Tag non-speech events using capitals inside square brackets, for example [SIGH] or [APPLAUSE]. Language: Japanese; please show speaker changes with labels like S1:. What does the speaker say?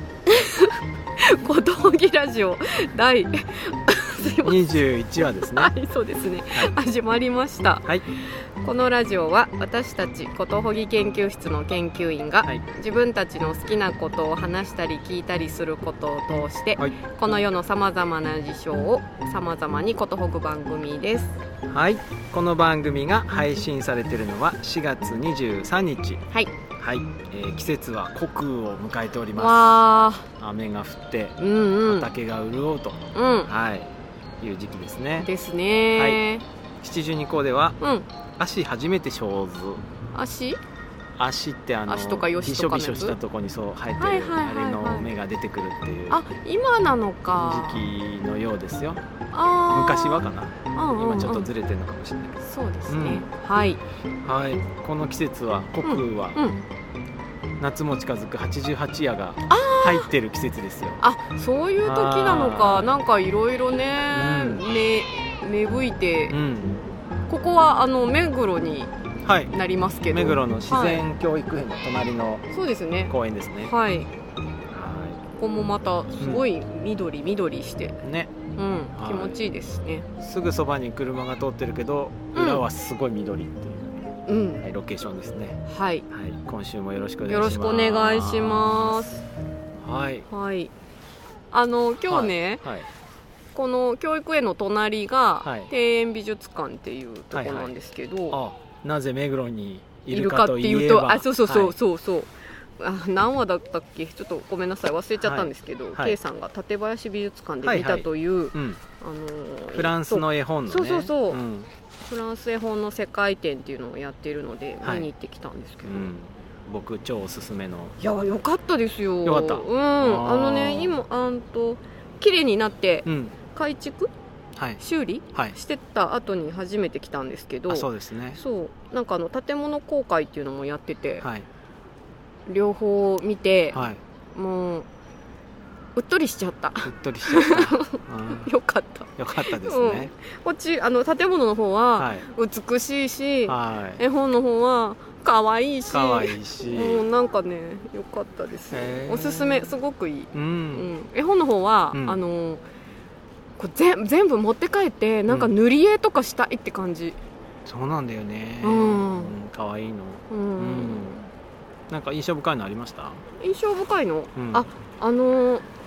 S1: 小峠ラジオ第すいません
S2: 21話です
S1: [LAUGHS]
S2: ね
S1: はいそうですね始まりました
S2: はい
S1: このラジオは私たちことほぎ研究室の研究員が、
S2: はい
S1: 自分たちの好きなことを話したり聞いたりすることを通して、
S2: はい
S1: この世のさまざまな事象をさまざまにことほぐ番組です
S2: はいこの番組が配信されているのは4月23日
S1: はい
S2: はい、えー季節は酷雨を迎えておりま
S1: わ
S2: す雨が降って
S1: ーうんうん
S2: 畑が潤うと、
S1: う
S2: はいいう時期です
S1: ん
S2: ね
S1: ですね
S2: 七十二項では
S1: うん
S2: 足初めて生ず
S1: 足
S2: 足ってあの
S1: 足とかよし
S2: びし
S1: と
S2: ょ
S1: かの
S2: び
S1: やつ
S2: しょしたとこにそう生えてる、
S1: はいはいはいはい
S2: あれの芽が出てくるっていう
S1: あ今なのか
S2: 時期のようですよ
S1: あー
S2: 昔はかな
S1: うんうんうん
S2: 今ちょっとずれてるのかもしれないけ
S1: そうですね、
S2: うん
S1: はい
S2: ど、はい、この季節は国雨は
S1: うん
S2: 夏も近づく88夜が入ってる季節ですよ
S1: あそういう時なのか
S2: あー
S1: なんかいろいろね、
S2: うん
S1: め芽吹いて、
S2: うん
S1: ここはあの目黒に
S2: はい
S1: なりますけど
S2: 目黒の自然教育園の隣の
S1: そうですね
S2: 公園ですね、
S1: はい
S2: は
S1: ここもまたすごい緑緑して、
S2: いね
S1: うん、
S2: はい
S1: 気持ちいいですね
S2: すぐそばに車が通ってるけど
S1: うん
S2: 裏はすごい緑っていう、
S1: うん
S2: はい、ロケーションですね
S1: はい
S2: はい今週もよろしくお願いします
S1: よろしくお願いします
S2: はい
S1: はいあの今日ね、
S2: はい
S1: この教育園の隣が
S2: はい
S1: 庭園美術館っていうとこなんですけど、
S2: あなぜ目黒にい
S1: い
S2: る
S1: る
S2: か
S1: かっ
S2: と
S1: て
S2: いえば
S1: いうとあそうそうそう
S2: はい
S1: そうそう、あ何話だったっけちょっとごめんなさい忘れちゃったんですけど、
S2: い
S1: K
S2: はい
S1: さんが館林美術館で
S2: はい
S1: 見
S2: はい
S1: たという、
S2: うん、
S1: あのー
S2: フランスの絵本のね
S1: そうそうそうそうんそうフランス絵本の世界展っていうのをやっているので
S2: はい
S1: 見に行ってきたんですけ
S2: う
S1: ど、
S2: ん、僕超おすすめの
S1: いやよかったですよ
S2: よかった
S1: うん
S2: ー
S1: あのね今あんと綺麗になって
S2: うん
S1: 改築
S2: はい
S1: 修理
S2: はい
S1: してった後に初めて来たんですけど
S2: あそうですね
S1: そうなんかあの建物公開っていうのもやってて、
S2: はい
S1: 両方見て、
S2: はいう
S1: もううっとりしちゃった [LAUGHS]
S2: うっとりしちゃった、うん
S1: よかった
S2: よかったですね、
S1: こっちあの建物の方は
S2: はい
S1: 美しいし、
S2: はい
S1: 絵本の方は可愛いし
S2: 可愛いし
S1: もうなんかねよかったですよ
S2: へー
S1: おすすめすごくいい、う
S2: う
S1: ん
S2: ん
S1: 絵本の方は、
S2: うん
S1: あのこうぜん全部持って帰ってなんか塗り絵とかしたいって感じ、
S2: そうなんだよね
S1: うん
S2: うん可愛いの
S1: うん
S2: うんなんか印象深いのありました
S1: 印象深いの、
S2: うん
S1: ああの